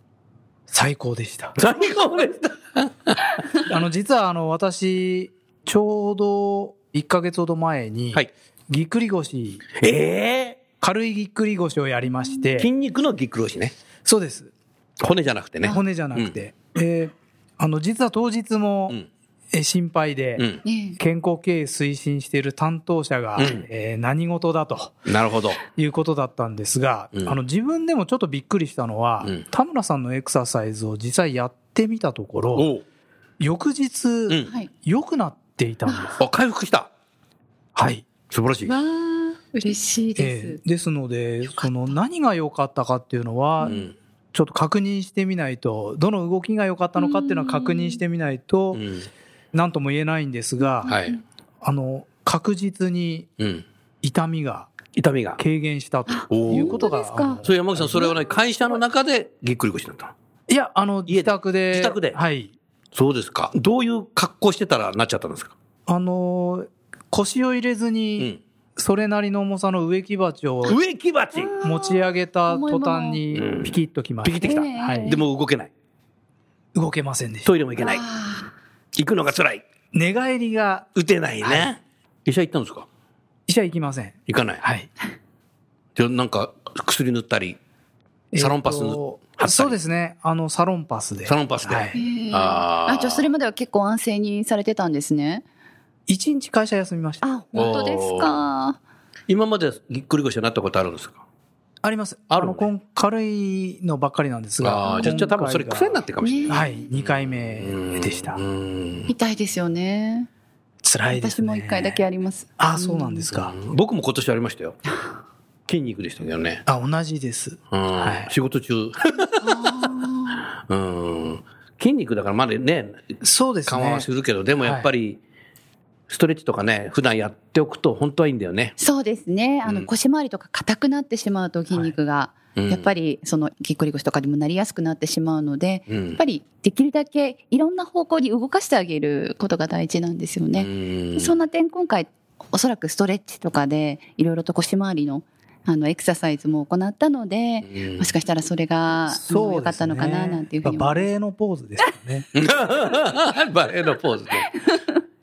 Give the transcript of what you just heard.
最高でした。 最高でした。あの、実は、あの、私、ちょうど1ヶ月ほど前に、はい。ぎっくり腰、 ええ軽いぎっくり腰をやりまし筋て、肉のぎっくり腰ね。そうです。骨じゃなくてね。骨じゃなくて。えーあの、実は当日も、うん。えー心配で、うん。ね健康経営推進している担当者が、うんえー何事だとなるほど。いうことだったんですが、うんあの自分でもちょっとびっくりしたのは、うん田村さんのエクササイズを実際やってみたところ、う。翌う日、えん。はい。良くなっていたんです。あ、回復した。はい。素晴らしい。わあ、嬉しいでえす。ーですので、よかったその何が良かったかっていうのは、うん。ちょっと確認してみないと、どの動きが良かったのかっていうのは確認してみないうと、ん。何とも言えないんですが、はい。あの、確実にうん。痛みが痛みが。軽減したとおいうーことが本当ですかあのそう、山口さん、それはね、会社の中でぎっくり腰になったの。いや、あの、家で自宅で。自宅ではい。そうですか。どういう格好してたらなっちゃったんですかあのー、腰を入れずうに、。それなりの重さの植木鉢を植木鉢持ち上げた途端にうん、ピキッときまピキした。ってきた。ええはいでも動けない。動けませんでしたト。イレも行けない。あ行くのが辛い。寝返りが、打てないはね。医者行ったんですか医者行きません。行かない。はい。で、なんか、薬塗ったり。サロンパスえーと貼ったりそうですね。あの、サロンパスで。サロンパスではーい。へえあーあ、じゃあそれまでは結構安静にされてたんですね。一日会社休みました。あ、本当ですか。今までぎっくり腰になったことあるんですかあります。あるのねの、こん軽いのばっかりなんですが。。ああー、じゃあじゃあ多分それ癖になっててるかもしれない。はい。2回目でしたう。ん痛いですよね。辛いです私ね。も一回だけあります。ああ、そうなんですか。僕も今年ありましたよ。 筋肉でしたけどね。あ、同じです。うんはい仕事中、あうん。筋肉だからまだね、そうです緩和ねはす。るけど、でもやっぱり、ストレッチとかね、普段やっておくと本当はいいんだよね。ーそうですね。あうのん腰回りとか硬くなってしまうと筋肉が、うんやっぱりそのぎっくり腰とかにもなりやすくなってしまうので、うん、ややっぱりできるだけいろんな方向に動かしてあげることが大事なんですよね。ねそんな点今回おそらくストレッチとかでいろいろと腰回りのあのエクササイズも行ったので、もしかしたらそれがあの良かったのかななんていうふうにバ思いますレエのポーズですよ ね。バレエのポーズで。